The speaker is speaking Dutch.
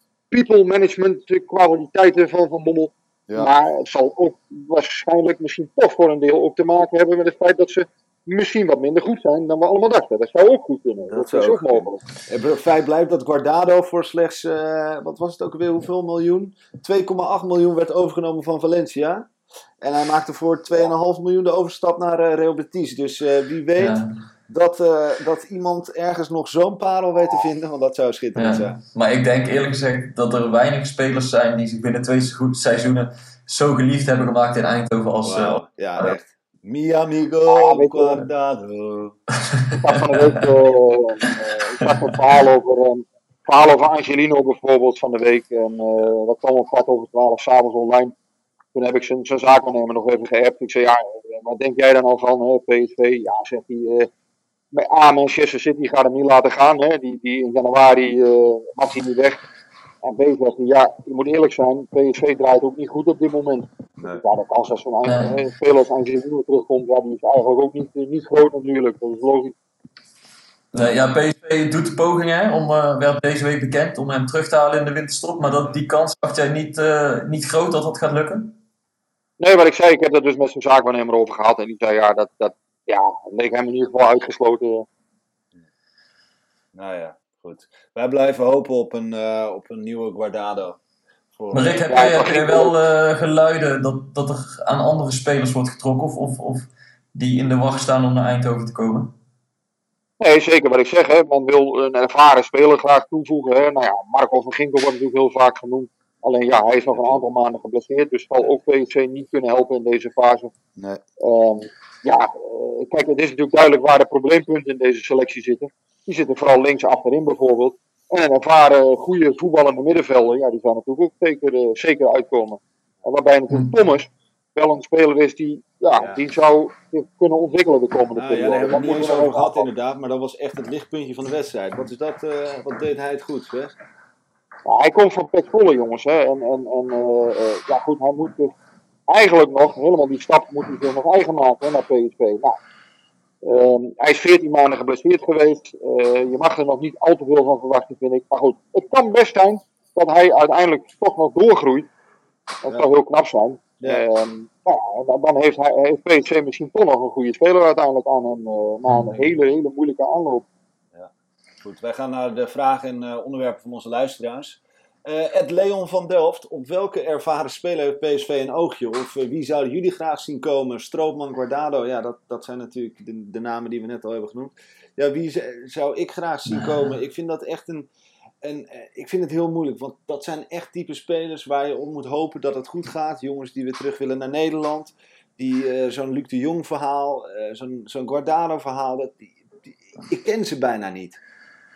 people management kwaliteiten van Van Bommel. Ja. Maar het zal ook waarschijnlijk misschien toch voor een deel ook te maken hebben met het feit dat ze misschien wat minder goed zijn dan we allemaal dachten. Dat zou ook goed kunnen. Dat, dat is ook mogelijk. Het feit blijft dat Guardado voor slechts, uh, wat was het ook weer, hoeveel miljoen? 2,8 miljoen werd overgenomen van Valencia. En hij maakte voor 2,5 miljoen de overstap naar uh, Real Betis. Dus uh, wie weet ja. Dat, dat iemand ergens nog zo'n parel weet te vinden. Want dat zou schitterend ja. zijn. Maar ik denk eerlijk gezegd dat er weinig spelers zijn die zich binnen twee seizoenen zo geliefd hebben gemaakt in Eindhoven als... Wow. ja, echt. Mi amigo ah, Guardado. Ik had van de week uh, ik had een verhaal over, een verhaal over Angelino bijvoorbeeld van de week. En uh, dat kwam om kwart over twaalf s'avonds online. Toen heb ik zijn, zijn zaakwaarnemer nog even geappt. Ik zei, ja, wat denk jij dan al van, hè, PSV? Ja, zegt hij, uh, A, Manchester City gaat hem niet laten gaan. Hè. Die, die in januari uh, mag hij niet weg. En B zegt hij, ja, je moet eerlijk zijn, PSV draait ook niet goed op dit moment. Nee. Ja, de kans dat zo'n nee. speler als Angelino terugkomt, ja, die is eigenlijk ook niet, niet groot natuurlijk. Dat is logisch. Nee, ja, PSV doet de pogingen om, uh, werd deze week bekend, om hem terug te halen in de winterstop. Maar dat, die kans acht jij niet, uh, niet groot dat dat gaat lukken? Nee, wat ik zei, ik heb dat dus met zijn zaakwaarnemer over gehad. En die zei, ja, dat, dat ja, leek hem in ieder geval uitgesloten. Nou ja, goed. Wij blijven hopen op een, uh, op een nieuwe Guardado. Voor... Maar Rick, heb jij, heb jij wel uh, geluiden dat, dat er aan andere spelers wordt getrokken? Of, of, of die in de wacht staan om naar Eindhoven te komen? Nee, zeker wat ik zeg. Hè. Men wil een ervaren speler graag toevoegen. Hè. Nou ja, Marco van Ginkel wordt natuurlijk heel vaak genoemd. Alleen ja, hij is nog een aantal maanden geblesseerd. Dus zal ook PSV niet kunnen helpen in deze fase. Nee. Um, ja, uh, kijk, het is natuurlijk duidelijk waar de probleempunten in deze selectie zitten. Die zitten vooral links achterin bijvoorbeeld. En een ervaren, goede voetballende middenvelder, ja, die zou natuurlijk ook zeker, uh, zeker uitkomen. En waarbij natuurlijk Thomas wel een speler is die, ja, ja. die zou kunnen ontwikkelen de komende nou, periode. Ja, daar hebben we het niet eens over gehad inderdaad, maar dat was echt het lichtpuntje van de wedstrijd. Wat, is dat, uh, wat deed hij het goed, hè? Hij komt van Pek Volle, jongens. Hè. En, en, en uh, ja, goed, hij moet dus eigenlijk nog, helemaal die stap moet hij zich nog eigen maken hè, naar PSV. Nou, Um, hij is 14 maanden geblesseerd geweest. Uh, je mag er nog niet al te veel van verwachten, vind ik. Maar goed, het kan best zijn dat hij uiteindelijk toch nog doorgroeit. Dat ja. zou heel knap zijn. Ja. Um, nou, dan heeft, hij, heeft PSV misschien toch nog een goede speler uiteindelijk aan hem. Uh, na een hele, hele moeilijke aanloop. Goed, wij gaan naar de vragen en uh, onderwerpen van onze luisteraars. Uh, Leon van Delft, op welke ervaren speler heeft PSV een oogje? Of uh, wie zouden jullie graag zien komen? Stroopman, Guardado, ja, dat, dat zijn natuurlijk de, de, namen die we net al hebben genoemd. Ja, wie zou ik graag zien komen? Ik vind dat echt een, een. Ik vind het heel moeilijk, want dat zijn echt type spelers waar je om moet hopen dat het goed gaat. Jongens die weer terug willen naar Nederland. Die uh, zo'n Luc de Jong verhaal, zo'n zo'n Guardado verhaal, dat, die, die, ik ken ze bijna niet.